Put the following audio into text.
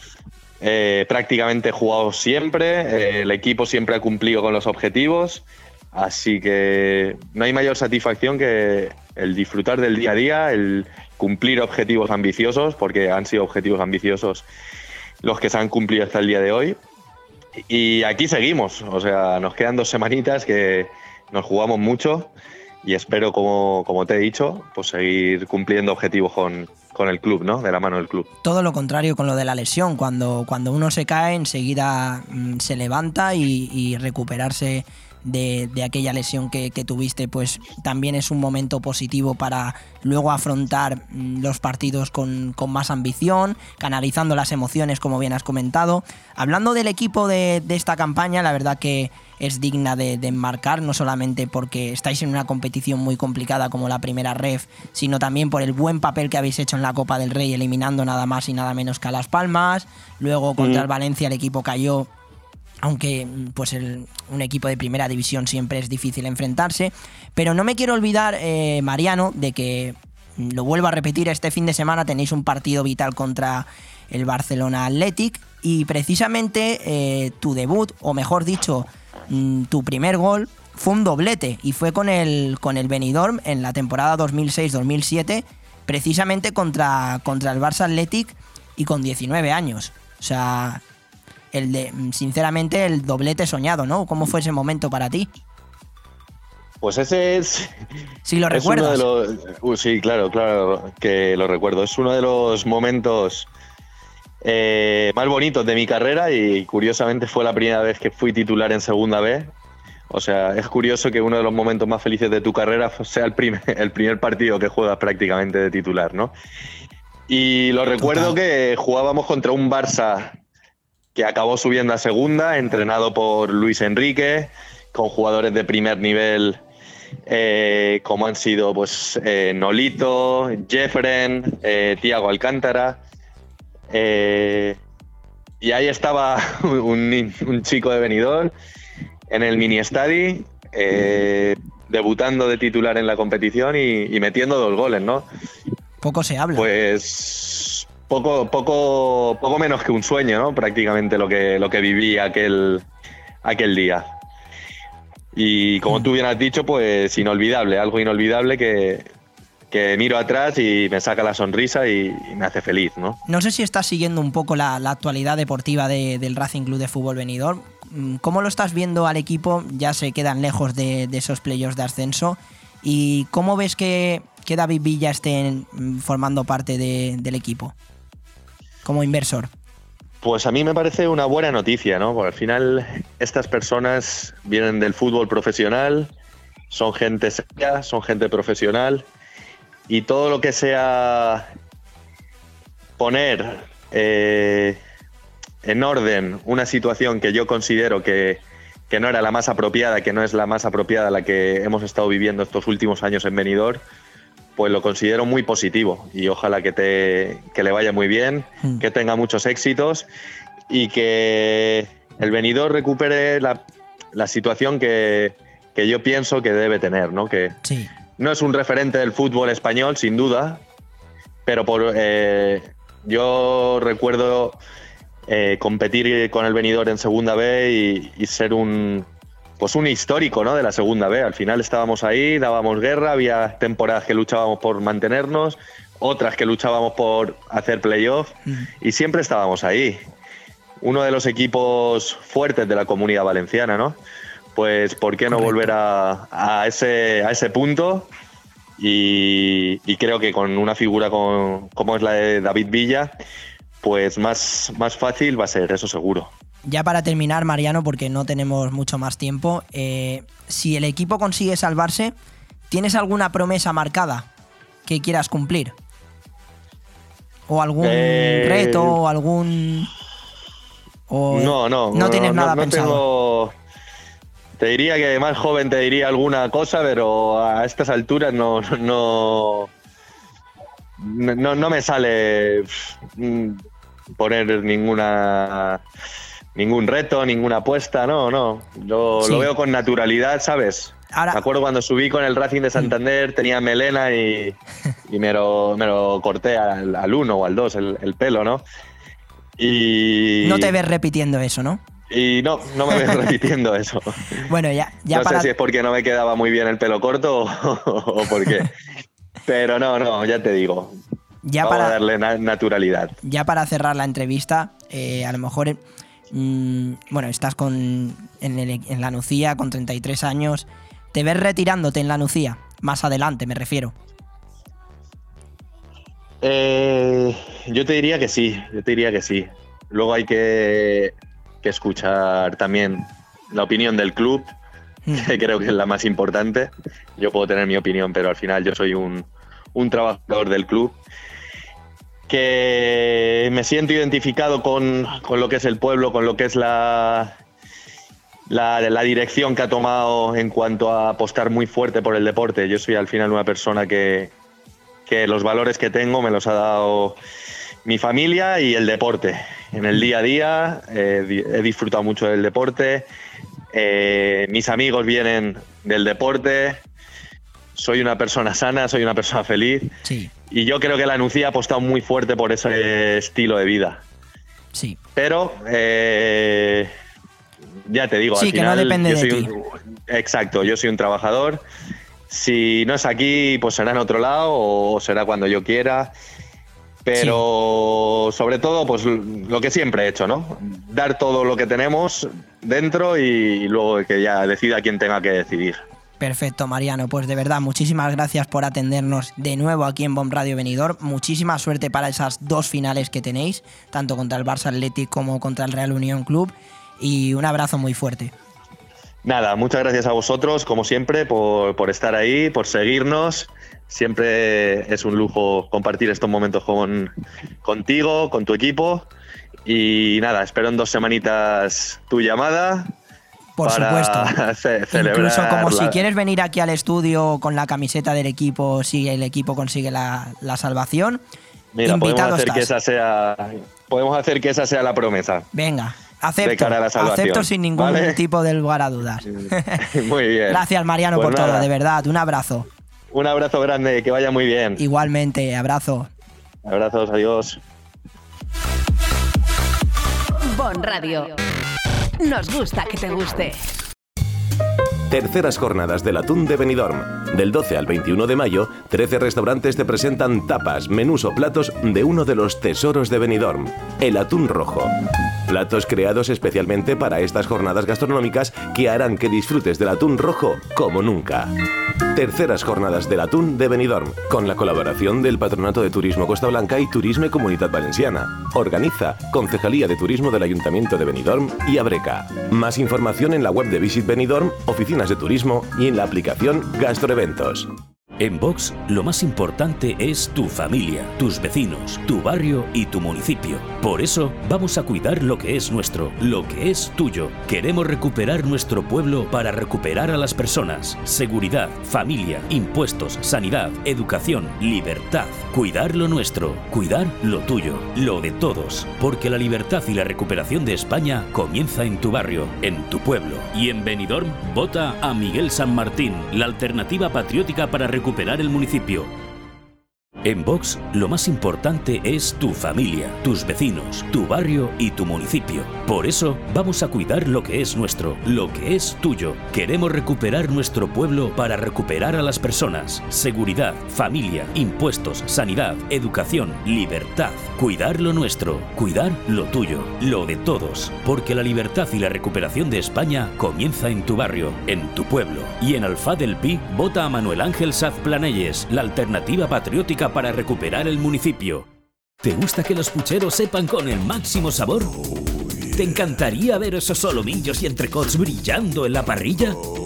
eh, prácticamente he jugado siempre, eh, el equipo siempre ha cumplido con los objetivos, así que no hay mayor satisfacción que el disfrutar del día a día, el cumplir objetivos ambiciosos, porque han sido objetivos ambiciosos los que se han cumplido hasta el día de hoy. Y aquí seguimos, o sea, nos quedan dos semanitas que nos jugamos mucho y espero, como, como te he dicho, pues seguir cumpliendo objetivos con, con el club, ¿no? De la mano del club. todo lo contrario con lo de la lesión. Cuando, cuando uno se cae, enseguida mm, se levanta y, y recuperarse de, de aquella lesión que, que tuviste, pues también es un momento positivo para luego afrontar mm, los partidos con, con más ambición, canalizando las emociones, como bien has comentado. Hablando del equipo de, de esta campaña, la verdad que es digna de, de enmarcar, no solamente porque estáis en una competición muy complicada como la primera ref, sino también por el buen papel que habéis hecho en la Copa del Rey, eliminando nada más y nada menos que a Las Palmas. Luego contra Mm. el Valencia el equipo cayó aunque pues un equipo de primera división siempre es difícil enfrentarse. Pero no me quiero olvidar, eh, Mariano, de que, mm, lo vuelvo a repetir, este fin de semana tenéis un partido vital contra el Barcelona Athletic y precisamente eh, tu debut, o mejor dicho, mm, tu primer gol fue un doblete y fue con el, con el Benidorm en la temporada 2006-2007, precisamente contra, contra el Barça Athletic y con 19 años. O sea, el de, sinceramente, el doblete soñado, ¿no? ¿Cómo fue ese momento para ti? Pues ese es. Si lo es uno recuerdas. de los- uh, sí, claro, claro que lo recuerdo. Es uno de los momentos eh, más bonitos de mi carrera y curiosamente fue la primera vez que fui titular en Segunda B. O sea, es curioso que uno de los momentos más felices de tu carrera sea el primer, el primer partido que juegas prácticamente de titular, ¿no? Y lo recuerdo que jugábamos contra un Barça que acabó subiendo a segunda, entrenado por Luis Enrique, con jugadores de primer nivel eh, como han sido pues eh, Nolito, Jeffren, eh, Tiago Alcántara. y ahí estaba un, chico de Benidorm en el mini estadi, debutando de titular en la competición y, y metiendo dos goles, ¿no? Poco se habla. Pues poco, poco, poco menos que un sueño, ¿no? Prácticamente lo que, lo que viví aquel, aquel día. Y como tú bien has dicho, pues inolvidable, algo inolvidable que, que miro atrás y me saca la sonrisa y, y me hace feliz, ¿no? No sé si estás siguiendo un poco la, la actualidad deportiva de- del Racing Club de Fútbol Benidorm. Mm, ¿Cómo lo estás viendo al equipo? Ya se quedan lejos de, de esos playoffs de ascenso. ¿Y cómo ves que, que David Villa esté mm, formando parte de- del equipo? Como inversor. Pues a mí me parece una buena noticia, ¿no? Porque al final estas personas vienen del fútbol profesional, son gente seria, son gente profesional y todo lo que sea poner eh, en orden una situación que yo considero que, que no era la más apropiada, que no es la más apropiada la que hemos estado viviendo estos últimos años en Benidorm, pues lo considero muy positivo y ojalá que, te, que le vaya muy bien, que tenga muchos éxitos y que el venidor recupere la, la situación que, que yo pienso que debe tener, ¿no? Que no es un referente del fútbol español, sin duda, pero por eh, yo recuerdo eh, competir con el venidor en Segunda B y, y ser un pues un histórico ¿no? de la Segunda B. Al final estábamos ahí, dábamos guerra, había temporadas que luchábamos por mantenernos, otras que luchábamos por hacer playoff y siempre estábamos ahí. Uno de los equipos fuertes de la comunidad valenciana, ¿no? Pues ¿por qué no volver a, a ese, a ese punto? Y, y creo que con una figura con- como es la de David Villa, pues más, más fácil va a ser, eso seguro. Ya para terminar, Mariano, porque no tenemos mucho más tiempo, eh, si el equipo consigue salvarse, ¿tienes alguna promesa marcada que quieras cumplir? ¿O algún Eh, reto o algún... o no, no, no tienes nada no pensado? tengo- Te diría que más joven te diría alguna cosa, pero a estas alturas no, no, no, no me sale mm, poner ninguna ningún reto, ninguna apuesta, no, no. Yo Sí. lo veo con naturalidad, ¿sabes? Ahora- Me acuerdo cuando subí con el Racing de Santander, tenía melena y, y me, lo, me lo corté al, al uno o al dos el, el pelo, ¿no? Y, No te ves repitiendo eso, ¿no? y no, no me veo repitiendo eso. Bueno, ya, ya no para... sé si es porque no me quedaba muy bien el pelo corto o, o por qué. Pero no, no, ya te digo. Ya Vamos para- a darle na- naturalidad. ya para cerrar la entrevista, eh, a lo mejor, mm, bueno, estás con, en, el- en la Nucía con 33 años. ¿Te ves retirándote en la Nucía? Más adelante, me refiero. Eh, yo te diría que sí, yo te diría que sí. Luego hay que, que escuchar también la opinión del club, que creo que es la más importante. Yo puedo tener mi opinión, pero al final yo soy un, un trabajador del club que me siento identificado con, con lo que es el pueblo, con lo que es la, la, dirección que ha tomado en cuanto a apostar muy fuerte por el deporte. Yo soy al final una persona que, que los valores que tengo me los ha dado mi familia y el deporte. En el día a día eh, he disfrutado mucho del deporte, eh, mis amigos vienen del deporte, soy una persona sana, soy una persona feliz Sí. y yo creo que la Nucía ha apostado muy fuerte por ese estilo de vida. Sí. Pero eh, ya te digo, Sí, al que no final depende yo de soy ti. un- exacto, yo soy un trabajador. Si no es aquí, pues será en otro lado o será cuando yo quiera. Pero sobre todo, pues lo que siempre he hecho, ¿no? Dar todo lo que tenemos dentro y luego que ya decida quien tenga que decidir. Perfecto, Mariano. Pues de verdad, muchísimas gracias por atendernos de nuevo aquí en Bomb Radio Benidorm. Muchísima suerte para esas dos finales que tenéis, tanto contra el Barça Athletic como contra el Real Unión Club. Y un abrazo muy fuerte. Nada, muchas gracias a vosotros, como siempre, por, por estar ahí, por seguirnos. Siempre es un lujo compartir estos momentos con, contigo, con tu equipo. Y nada, espero en dos semanitas tu llamada. Por para supuesto. celebrar Incluso como si quieres venir aquí al estudio con la camiseta del equipo, si el equipo consigue la, la salvación, Mira, podemos invitado hacer, que esa sea, podemos hacer que esa sea la promesa. Venga, De acepto. cara a la salvación, Acepto sin ningún ¿vale? tipo de lugar a dudas. Muy bien. Gracias, Mariano, Pues por nada, todo, de verdad. Un abrazo. Un abrazo grande, que vaya muy bien. Igualmente, abrazo. Abrazos, adiós. Bon Radio. Nos gusta que te guste. Terceras jornadas del atún de Benidorm. Del 12 al 21 de mayo, 13 restaurantes te presentan tapas, menús o platos de uno de los tesoros de Benidorm, el atún rojo. Platos creados especialmente para estas jornadas gastronómicas que harán que disfrutes del atún rojo como nunca. Terceras jornadas del atún de Benidorm, con la colaboración del Patronato de Turismo Costa Blanca y Turisme Comunidad Valenciana. Organiza Concejalía de Turismo del Ayuntamiento de Benidorm y Abreca. Más información en la web de Visit Benidorm, oficinas de turismo y en la aplicación Gastroeventos. En Vox, lo más importante es tu familia, tus vecinos, tu barrio y tu municipio. Por eso, vamos a cuidar lo que es nuestro, lo que es tuyo. Queremos recuperar nuestro pueblo para recuperar a las personas. Seguridad, familia, impuestos, sanidad, educación, libertad. Cuidar lo nuestro, cuidar lo tuyo, lo de todos. Porque la libertad y la recuperación de España comienza en tu barrio, en tu pueblo. Y en Benidorm, vota a Miguel San Martín, la alternativa patriótica para recuperar el municipio. En Vox, lo más importante es tu familia, tus vecinos, tu barrio y tu municipio. Por eso, vamos a cuidar lo que es nuestro, lo que es tuyo. Queremos recuperar nuestro pueblo para recuperar a las personas. Seguridad, familia, impuestos, sanidad, educación, libertad. Cuidar lo nuestro, cuidar lo tuyo, lo de todos. Porque la libertad y la recuperación de España comienza en tu barrio, en tu pueblo. Y en Alfa del Pi, vota a Manuel Ángel Saz Planelles, la alternativa patriótica para recuperar el municipio. ¿Te gusta que los pucheros sepan con el máximo sabor? ¿Te encantaría ver esos solomillos y entrecots brillando en la parrilla?